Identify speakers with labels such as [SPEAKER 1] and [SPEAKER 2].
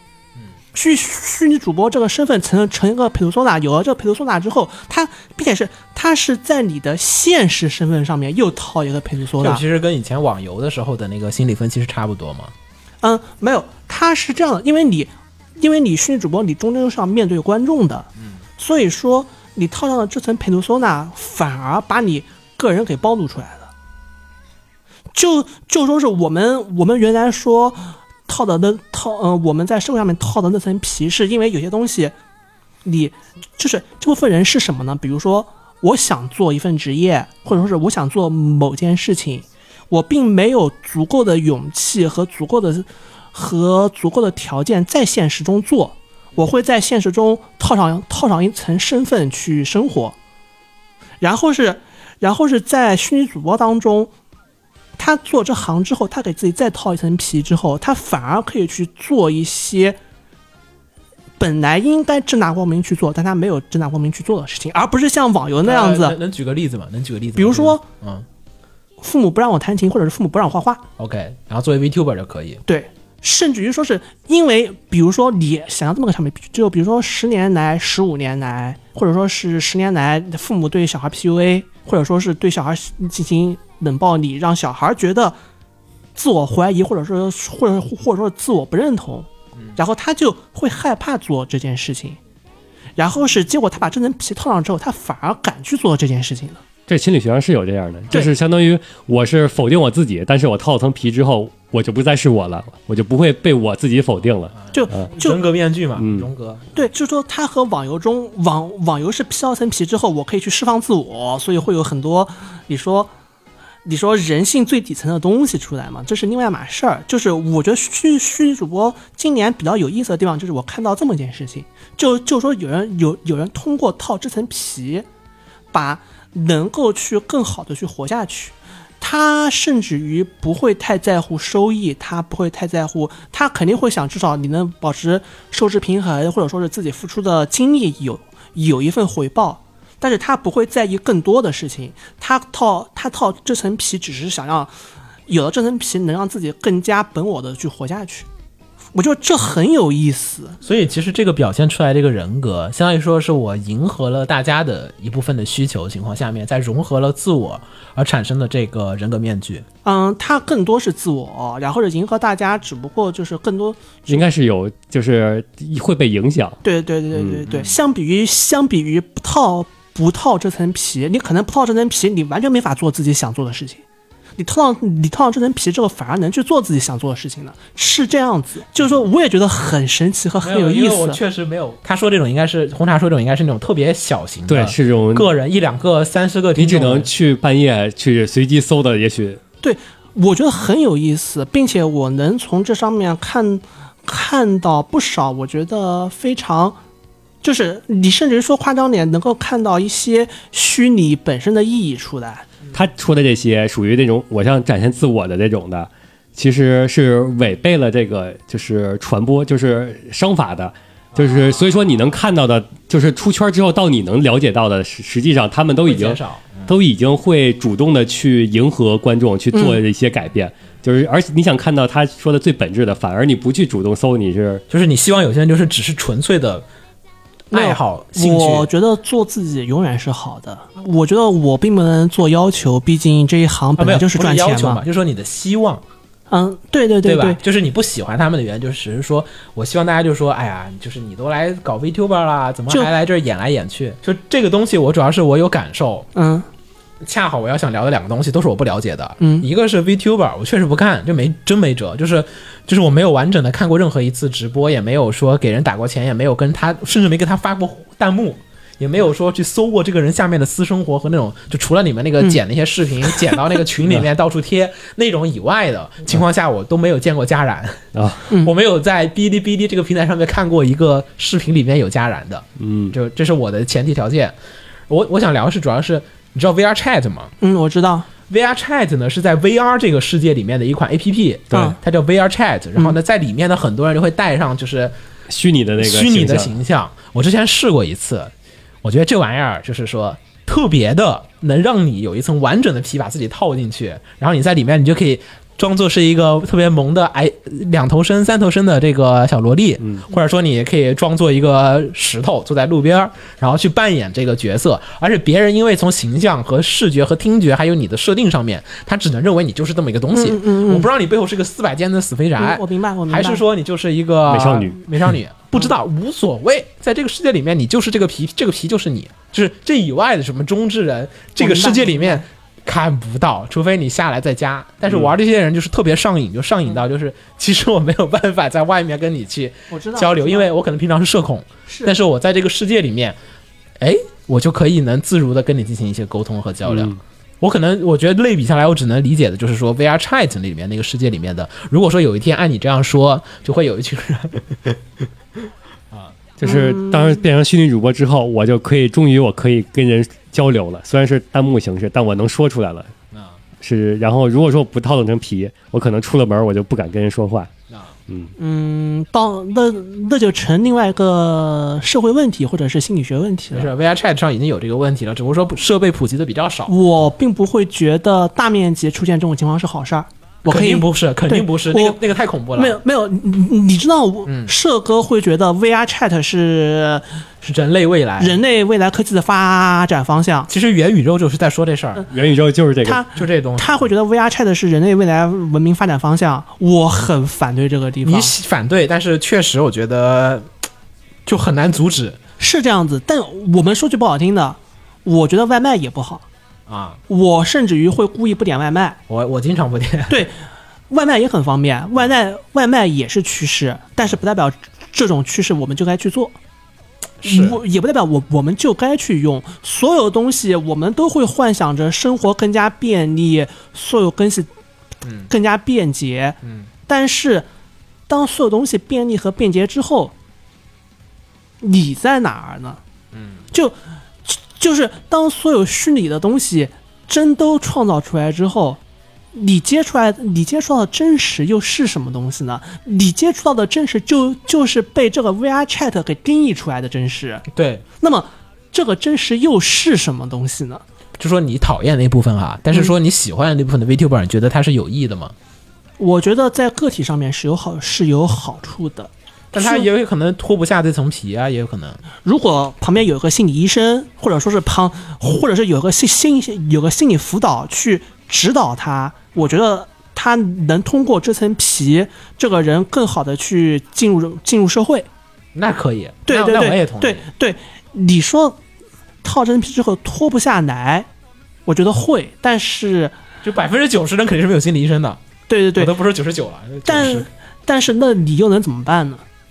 [SPEAKER 1] 虚虚拟主播这个身份成成一个陪读搜打，有了这个陪读搜打之后，它并且是它是在你的现实身份上面又套一个陪读搜
[SPEAKER 2] 这
[SPEAKER 1] 打
[SPEAKER 2] 其，实跟以前网游的时候的那个心理分析是差不多嘛。
[SPEAKER 1] 嗯，没有，他是这样的，因为你，因为你虚拟主播，你终究是要面对观众的，所以说你套上了这层陪读搜呢，反而把你个人给暴露出来了。就就说是我们我们原来说套的那套，呃，我们在社会上面套的那层皮，是因为有些东西，你就是这部分人是什么呢？比如说，我想做一份职业，或者说是我想做某件事情，我并没有足够的勇气和足够的和足够的条件在现实中做，我会在现实中套上套上一层身份去生活，然后是然后是在虚拟主播当中，他做这行之后，他给自己再套一层皮之后，他反而可以去做一些。本来应该正大光明去做，但他没有正大光明去做的事情，而不是像网游那样子，
[SPEAKER 2] 呃能能举个例子吗？能举个例子吗？
[SPEAKER 1] 比如说
[SPEAKER 2] 就是，嗯
[SPEAKER 1] 父母不让我弹琴，或者是父母不让我画画，
[SPEAKER 2] ，OK，然后作为 VTuber 就可以，
[SPEAKER 1] 对，甚至于说是因为，比如说你想要这么个产品，就比如说十年来、十五年来，或者说是十年来，父母对小孩 PUA，或者说是对小孩进行冷暴力，让小孩觉得自我怀疑，或者说或者或者说自我不认同，然后他就会害怕做这件事情。然后是，结果他把这层皮套上之后，他反而敢去做这件事情了。
[SPEAKER 3] 这心理学上是有这样的，
[SPEAKER 1] 对
[SPEAKER 3] 就是相当于我是否定我自己，但是我套了层皮之后，我就不再是我了，我就不会被我自己否定
[SPEAKER 2] 啊
[SPEAKER 3] 了。
[SPEAKER 1] 就就
[SPEAKER 2] 人格面具嘛，荣格。
[SPEAKER 1] 对，就是说它和网游中网网游是披了层皮之后，我可以去释放自我，所以会有很多你说你说人性最底层的东西出来嘛，这是另外一码事儿。就是我觉得虚虚拟主播今年比较有意思的地方，就是我看到这么一件事情，就就说有人有有人通过套这层皮，把能够去更好的去活下去。他甚至于不会太在乎收益，他不会太在乎，他肯定会想至少你能保持收支平衡，或者说是自己付出的精力有有一份回报，但是他不会在意更多的事情。他套他套这层皮，只是想让有了这层皮，能让自己更加本我的去活下去。我觉得这很有意思，
[SPEAKER 2] 所以其实这个表现出来这个人格，相当于说是我迎合了大家的一部分的需求情况下面，再融合了自我而产生的这个人格面具。
[SPEAKER 1] 嗯，他更多是自我，然后是迎合大家，只不过就是更多
[SPEAKER 3] 应该是有，就是会被影响。
[SPEAKER 2] 嗯
[SPEAKER 1] 对对对对对对，相比于相比于不套不套这层皮，你可能不套这层皮，你完全没法做自己想做的事情。你套上你套上这层皮之后，反而能去做自己想做的事情了，是这样子。就是说，我也觉得很神奇和很
[SPEAKER 2] 没有因
[SPEAKER 1] 意
[SPEAKER 2] 为我
[SPEAKER 1] 思。
[SPEAKER 2] 确实没有。他说这种应该是红茶说这种应该是那种特别小型的，
[SPEAKER 3] 对，是这种
[SPEAKER 2] 啊个人一两个、三四个
[SPEAKER 3] 你
[SPEAKER 2] 听
[SPEAKER 3] 只
[SPEAKER 2] 众的，
[SPEAKER 3] 能去半夜去随机搜的，也许
[SPEAKER 1] 对，我觉得很有意思，并且我能从这上面看看到不少，我觉得非常。就是你甚至于说夸张点，能够看到一些虚拟本身的意义出来。
[SPEAKER 2] 嗯
[SPEAKER 3] 他说的这些属于那种我想展现自我的这种的，其实是违背了这个就是传播就是商法的，
[SPEAKER 2] 啊
[SPEAKER 3] 就是所以说你能看到的，就是出圈之后到你能了解到的，实实际上他们都
[SPEAKER 2] 会
[SPEAKER 3] 已经
[SPEAKER 2] 减少。
[SPEAKER 3] 都已经会主动的去迎合观众去做一些改变，就是而且你想看到他说的最本质的，反而你不去主动搜，你是
[SPEAKER 2] 就是你希望有些人就是只是纯粹的
[SPEAKER 1] 没有
[SPEAKER 2] 爱好、兴
[SPEAKER 1] 我
[SPEAKER 2] 趣，
[SPEAKER 1] 觉得做自己永远是好的。我觉得我并不能做要求，毕竟这一行
[SPEAKER 2] 啊，
[SPEAKER 1] 本
[SPEAKER 2] 没
[SPEAKER 1] 来
[SPEAKER 2] 有
[SPEAKER 1] 就是
[SPEAKER 2] 不
[SPEAKER 1] 赚
[SPEAKER 2] 要
[SPEAKER 1] 钱
[SPEAKER 2] 求嘛，就是说你的希望，
[SPEAKER 1] 嗯，对对
[SPEAKER 2] 吧
[SPEAKER 1] 对，？
[SPEAKER 2] 就是你不喜欢他们的原因，就是只是说我希望大家就说，哎呀，就是你都来搞 VTuber 啦，怎么
[SPEAKER 1] 就
[SPEAKER 2] 还来这儿演来演去？就这个东西，我主要是我有感受，
[SPEAKER 1] 嗯，
[SPEAKER 2] 恰好我要想聊的两个东西都是我不了解的，
[SPEAKER 1] 嗯
[SPEAKER 2] 一个是 VTuber，我确实不看，这没真没辙，就是就是我没有完整的看过任何一次直播，也没有说给人打过钱，也没有跟他，甚至没给他发过弹幕。也没有说去搜过这个人下面的私生活和那种，就除了你们那个剪那些视频，剪到那个群里面到处贴那种以外的情况下，我都没有见过家染
[SPEAKER 3] 啊，
[SPEAKER 2] 我没有在哔哩哔哩这个平台上面看过一个视频里面有家染的，
[SPEAKER 3] 嗯，
[SPEAKER 2] 就这是我的前提条件。我我想聊的是，主要是你知道 VR Chat 吗？
[SPEAKER 1] 嗯，我知道，
[SPEAKER 2] VR Chat 呢是在 VR 这个世界里面的一款 APP，
[SPEAKER 1] 对
[SPEAKER 2] 它叫 VR Chat。然后呢，在里面呢，很多人就会带上就是
[SPEAKER 3] 虚拟的那个
[SPEAKER 2] 虚拟的
[SPEAKER 3] 形象
[SPEAKER 2] 形象。我之前试过一次，我觉得这玩意儿就是说特别的能让你有一层完整的皮把自己套进去，然后你在里面你就可以。装作是一个特别萌的哎两头身、三头身的这个小萝莉，
[SPEAKER 3] 嗯
[SPEAKER 2] 或者说你也可以装作一个石头坐在路边儿，然后去扮演这个角色。而且别人因为从形象和视觉和听觉，还有你的设定上面，他只能认为你就是这么一个东西。
[SPEAKER 1] 嗯嗯嗯
[SPEAKER 2] 我不知道你背后是个四百肩的死肥宅，
[SPEAKER 1] 嗯我明白我明白
[SPEAKER 2] 还是说你就是一个
[SPEAKER 3] 美少女
[SPEAKER 2] 美少 女，不知道无所谓，在这个世界里面，你就是这个皮，这个皮就是你，就是这以外的什么中之人，这个世界里面看不到，除非你下来再加。但是玩这些人就是特别上
[SPEAKER 1] 嗯
[SPEAKER 2] 瘾，就上瘾到就是，其实我没有办法在外面跟你去
[SPEAKER 1] 我知道
[SPEAKER 2] 交流，因为我可能平常是社恐，
[SPEAKER 1] 是
[SPEAKER 2] 但是我在这个世界里面，哎，我就可以能自如的跟你进行一些沟通和交流。
[SPEAKER 3] 嗯
[SPEAKER 2] 我可能我觉得类比下来，我只能理解的就是说，VR Chat 里面那个世界里面的，如果说有一天按你这样说，就会有一群人，
[SPEAKER 3] 就是当变成虚拟主播之后，我就可以终于我可以跟人交流了，虽然是弹幕形式，但我能说出来了。
[SPEAKER 2] 啊
[SPEAKER 3] 是，然后如果说不套弄成皮，我可能出了门我就不敢跟人说话。
[SPEAKER 1] 嗯，到那那就成另外一个社会问题或者是心理学问题
[SPEAKER 2] 就是
[SPEAKER 1] 了。
[SPEAKER 2] VR Chat 上已经有这个问题了，只不过说设备普及的比较少。
[SPEAKER 1] 我并不会觉得大面积出现这种情况是好事儿，我可
[SPEAKER 2] 肯
[SPEAKER 1] 以
[SPEAKER 2] 定不是，肯定不是，
[SPEAKER 1] 对
[SPEAKER 2] 那
[SPEAKER 1] 我
[SPEAKER 2] 个那个太恐怖了，
[SPEAKER 1] 没有没有，你你你知道我，
[SPEAKER 2] 嗯
[SPEAKER 1] 社哥会觉得 VR Chat 是
[SPEAKER 2] 是人类未来。
[SPEAKER 1] 人类未来科技的发展方向，
[SPEAKER 2] 其实元宇宙就是在说这事儿，
[SPEAKER 3] 元宇宙就是这
[SPEAKER 1] 他
[SPEAKER 3] 个，
[SPEAKER 2] 就这东西。
[SPEAKER 1] 嗯他会觉得 VR Chat 是人类未来文明发展方向，我很反对这个地
[SPEAKER 2] 你
[SPEAKER 1] 方。
[SPEAKER 2] 喜反对，但是确实我觉得就很难阻止
[SPEAKER 1] 是这样子，但我们说句不好听的，我觉得外卖也不好，
[SPEAKER 2] 啊。
[SPEAKER 1] 我甚至于会故意不点外卖。
[SPEAKER 2] 我我经常不点，
[SPEAKER 1] 对，外卖也很方便，外卖外卖也是趋势，但是不代表这种趋势我们就该去做。
[SPEAKER 2] 是
[SPEAKER 1] 我也不代表我我们就该去用所有东西，我们都会幻想着生活更加便利，所有东西更加便捷。
[SPEAKER 2] 嗯
[SPEAKER 1] 但是当所有东西便利和便捷之后，你在哪儿呢？嗯，就就就是当所有虚拟的东西真都创造出来之后。你接触来，你接触到的真实又是什么东西呢？你接触到的真实就就是被这个 VR Chat 给定义出来的真实。
[SPEAKER 2] 对，
[SPEAKER 1] 那么，这个真实又是什么东西呢？
[SPEAKER 2] 就说你讨厌那部分哈，但是
[SPEAKER 1] 嗯
[SPEAKER 2] 说你喜欢的那部分的 VTuber，你觉得它是有益的吗？
[SPEAKER 1] 我觉得在个体上面是有好是有好处的。
[SPEAKER 2] 但它也有可能脱不下这层皮啊，也有可能。
[SPEAKER 1] 如果旁边有个心理医生，或者说是旁，或者是有个心心有个心理辅导去指导他，我觉得他能通过这层皮，这个人更好的去进入进入社会。
[SPEAKER 2] 那可以，
[SPEAKER 1] 对
[SPEAKER 2] 那
[SPEAKER 1] 对
[SPEAKER 2] 那我也
[SPEAKER 1] 对
[SPEAKER 2] 同意。
[SPEAKER 1] 对对，你说套真皮之后脱不下来，我觉得会，但是
[SPEAKER 2] 就百分之九十人肯定是没有心理医生的，
[SPEAKER 1] 对对对
[SPEAKER 2] 我，都不说九十九了，90
[SPEAKER 1] 但但是那你又能怎么办呢？